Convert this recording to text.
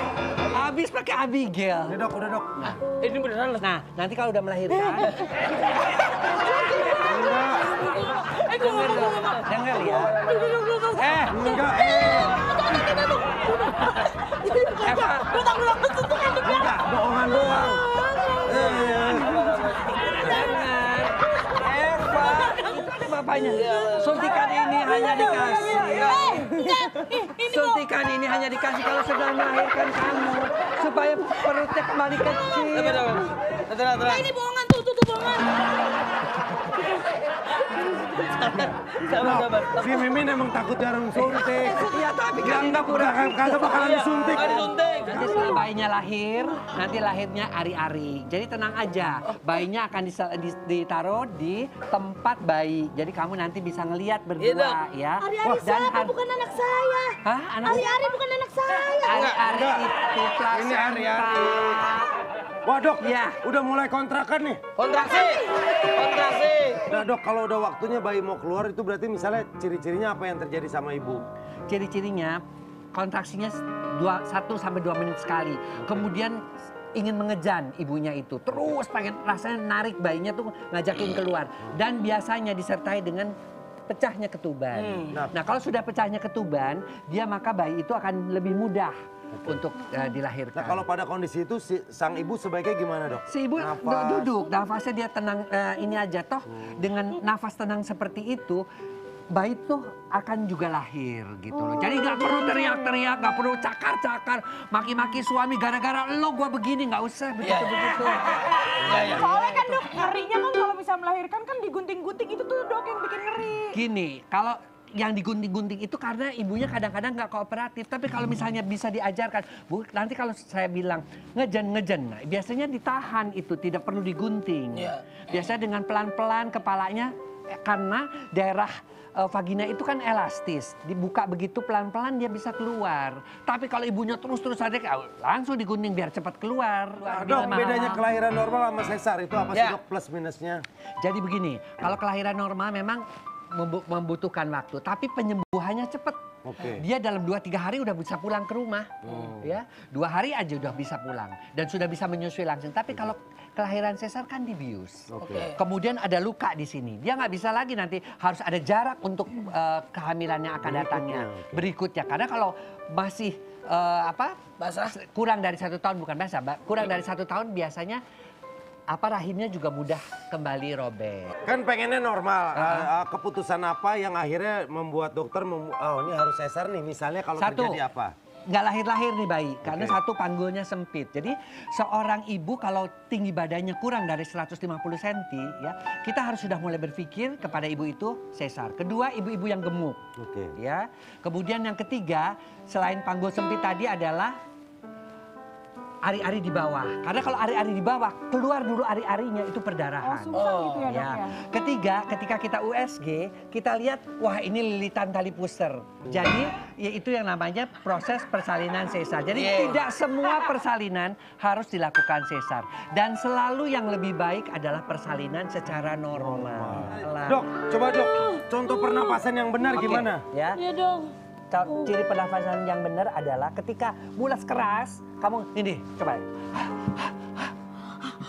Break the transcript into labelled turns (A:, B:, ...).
A: Habis pakai Abigail.
B: Udah dok, udah dok.
C: Eh, Ini beneran loh.
A: Nah, nanti kalau udah melahirkan, dengar ya. Eh,
B: Enggak, eh.
A: Eva,
B: Enggak, bohongan doang. Eh,
A: dengar. Eva, itu ada bapaknya. Suntikan ini hanya dikasih. Suntikan ini hanya dikasih kalau sedang melahirkan kamu. Supaya perutnya kembali kecil.
C: Tenang, tenang, tenang.
D: Ini bohongan
C: Sabar, sabar.
B: Si Mimin emang takut jarum suntik.
A: Iya tapi
B: Dia anggap udah kagak bakalan
C: Iya,
B: disuntik.
C: nggak disuntik.
A: Nanti setelah bayinya lahir, nanti lahirnya ari-ari. Jadi tenang aja, bayinya akan ditaruh di tempat bayi. Jadi kamu nanti bisa ngelihat
C: Iya,
A: berdua
C: Dok.
A: ya.
D: Ari-ari
A: Dan
D: siapa? Bukan anak saya.
A: Hah? Anak
D: Ari-ari bukan anak saya.
A: Ari-ari
B: Enggak.
A: itu.
B: Ini ari-ari. Wah dok,
A: Iya.
B: udah mulai kontrakan nih.
C: Kontraksi. Kontraksi.
B: Nah dok, kalau udah waktunya bayi mau keluar itu berarti misalnya ciri-cirinya apa yang terjadi sama ibu?
A: Ciri-cirinya kontraksinya 1 sampai 2 menit sekali. Kemudian ingin mengejan ibunya itu. Terus pengen rasanya narik bayinya tuh ngajakin keluar. Dan biasanya disertai dengan pecahnya ketuban.
B: Nah.
A: Nah, kalau sudah pecahnya ketuban, dia maka bayi itu akan lebih mudah untuk eh, dilahirkan.
B: Nah kalau pada kondisi itu si, sang ibu sebaiknya gimana dok?
A: Si ibu
B: Nafas.
A: du- duduk, nafasnya dia tenang eh, ini aja toh dengan nafas tenang seperti itu bayi tuh akan juga lahir gitu loh. Jadi nggak perlu teriak-teriak, nggak perlu cakar-cakar, maki-maki suami gara-gara lo gua begini nggak usah begitu begitu.
C: Iya, iya.
E: Soalnya kan dok, ngerinya kan kalau bisa melahirkan kan digunting-gunting itu tuh dok yang bikin ngeri.
A: Gini, kalau yang digunting-gunting itu karena ibunya kadang-kadang nggak kooperatif. Tapi kalau misalnya bisa diajarkan, bu, nanti kalau saya bilang ngejen-ngejen, nah, biasanya ditahan itu, tidak perlu digunting.
C: Iya.
A: Biasanya dengan pelan-pelan kepalanya, eh, karena daerah eh, vagina itu kan elastis, dibuka begitu pelan-pelan dia bisa keluar. Tapi kalau ibunya terus-terus aja langsung digunting biar cepat keluar.
B: Nah, dok, bedanya
A: mahal.
B: kelahiran normal sama sesar itu apa sih
C: Ya.
B: dok plus minusnya?
A: Jadi begini, kalau kelahiran normal memang membutuhkan waktu, tapi penyembuhannya cepat.
B: Oke.
A: Dia dalam 2-3 hari udah bisa pulang ke rumah. Ya, dua hari aja udah bisa pulang dan sudah bisa menyusui langsung. Tapi kalau kelahiran sesar kan dibius.
B: Oke.
A: Kemudian ada luka di sini. Dia nggak bisa lagi nanti harus ada jarak untuk eh, kehamilan yang akan datangnya
B: oke.
A: berikutnya. Karena kalau masih eh, apa
C: Basah.
A: kurang dari satu tahun bukan basah, Mbak. kurang dari satu tahun biasanya apa rahimnya juga mudah kembali robek.
B: Kan pengennya normal. Uh, uh, keputusan apa yang akhirnya membuat dokter mem oh ini harus sesar nih misalnya kalau
A: Satu.
B: terjadi apa?
A: nggak lahir-lahir nih bayi karena
B: Oke.
A: satu panggulnya sempit. Jadi seorang ibu kalau tinggi badannya kurang dari 150 cm ya, kita harus sudah mulai berpikir kepada ibu itu sesar. Kedua, ibu-ibu yang gemuk.
B: Oke.
A: Ya. Kemudian yang ketiga, selain panggul sempit tadi adalah ari-ari di bawah. Karena kalau ari-ari di bawah, keluar dulu ari-arinya itu perdarahan.
E: Susah gitu ya dok
A: Ya.
E: ya.
A: Ketiga, ketika kita USG, kita lihat wah ini lilitan tali pusar. Jadi yaitu yang namanya proses persalinan sesar. Jadi
C: Yeah.
A: tidak semua persalinan harus dilakukan sesar dan selalu yang lebih baik adalah persalinan secara normal.
B: Dok, coba dok, contoh pernapasan yang benar
A: Oke,
B: gimana?
A: Ya.
D: Iya dong.
A: Ciri pernafasan yang benar adalah ketika mulas keras, kamu ini coba.